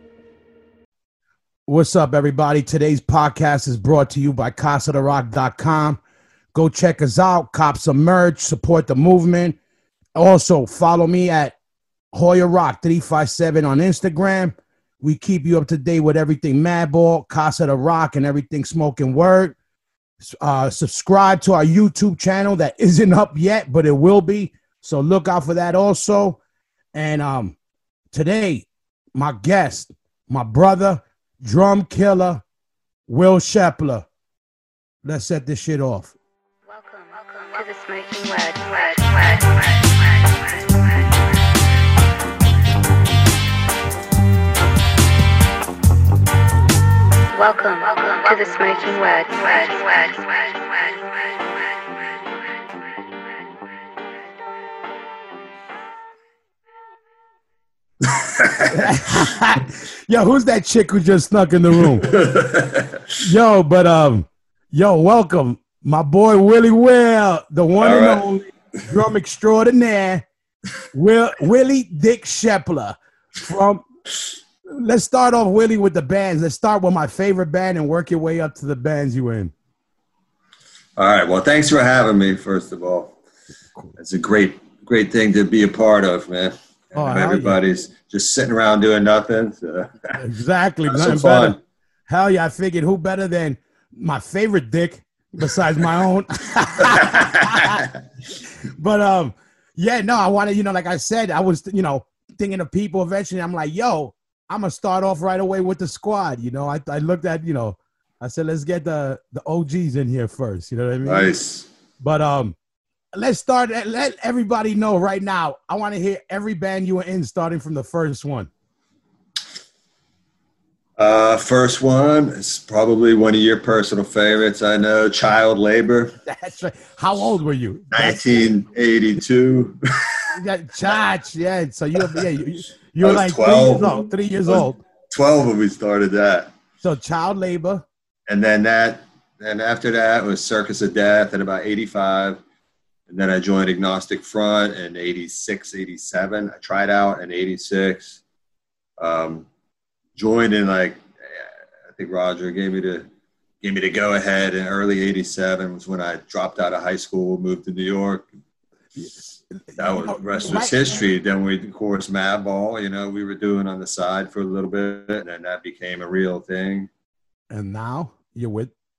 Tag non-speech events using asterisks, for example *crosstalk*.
What's up, everybody? Today's podcast is brought to you by CasaDeRock.com. Go check us out, cop some merch, support the movement. Also, follow me at Hoya Rock 357 on Instagram. We keep you up to date with everything Madball, Casa de Rock, and everything Smoking Word. Uh, subscribe to our YouTube channel that isn't up yet, but it will be. So look out for that also. And um, today, my guest, my brother, drum killer, Will Shepler. Let's set this shit off. Welcome, welcome to the Smoking Word. Word, word, word, Welcome, welcome to the Smoking Word. Word, word, word, word, yo, who's that chick who just snuck in the room? *laughs* yo, but um, yo, welcome, my boy Willie Will, the one All and right. only drum extraordinaire, Will Willie Dick Shepler. From let's start off Willie with the bands. Let's start with my favorite band and work your way up to the bands you in. All right. Well, thanks for having me. First of all, it's a great, great thing to be a part of, man. Oh, yeah. everybody's just sitting around doing nothing. So, Exactly, *laughs* nothing fun. better. Hell yeah, I figured who better than my favorite dick besides my own. *laughs* but um, yeah, no, I wanted, you know, like I said, I was, you know, thinking of people eventually. I'm like, yo, I'm gonna start off right away with the squad. You know, I, I looked at, you know, I said, let's get the the OGs in here first. You know what I mean? nice. But um, let's start. Let everybody know right now. I want to hear every band you were in, starting from the first one. Uh, first one is probably one of your personal favorites. I know, Child Labor, *laughs* That's right. How old were you? 1982. *laughs* Yeah, Chach, yeah. So you, yeah, you, you I were was like 12. three years old. Three years old. 12 when we started that. So child labor. and then that and after that was circus of death at about 85 and then i joined agnostic front in 86 87 i tried out in 86 um, joined in like i think roger gave me the gave me the go ahead in early 87 was when i dropped out of high school moved to new york that was the rest was Right. history then we of course madball you know we were doing on the side for a little bit and then that became a real thing And now you're with.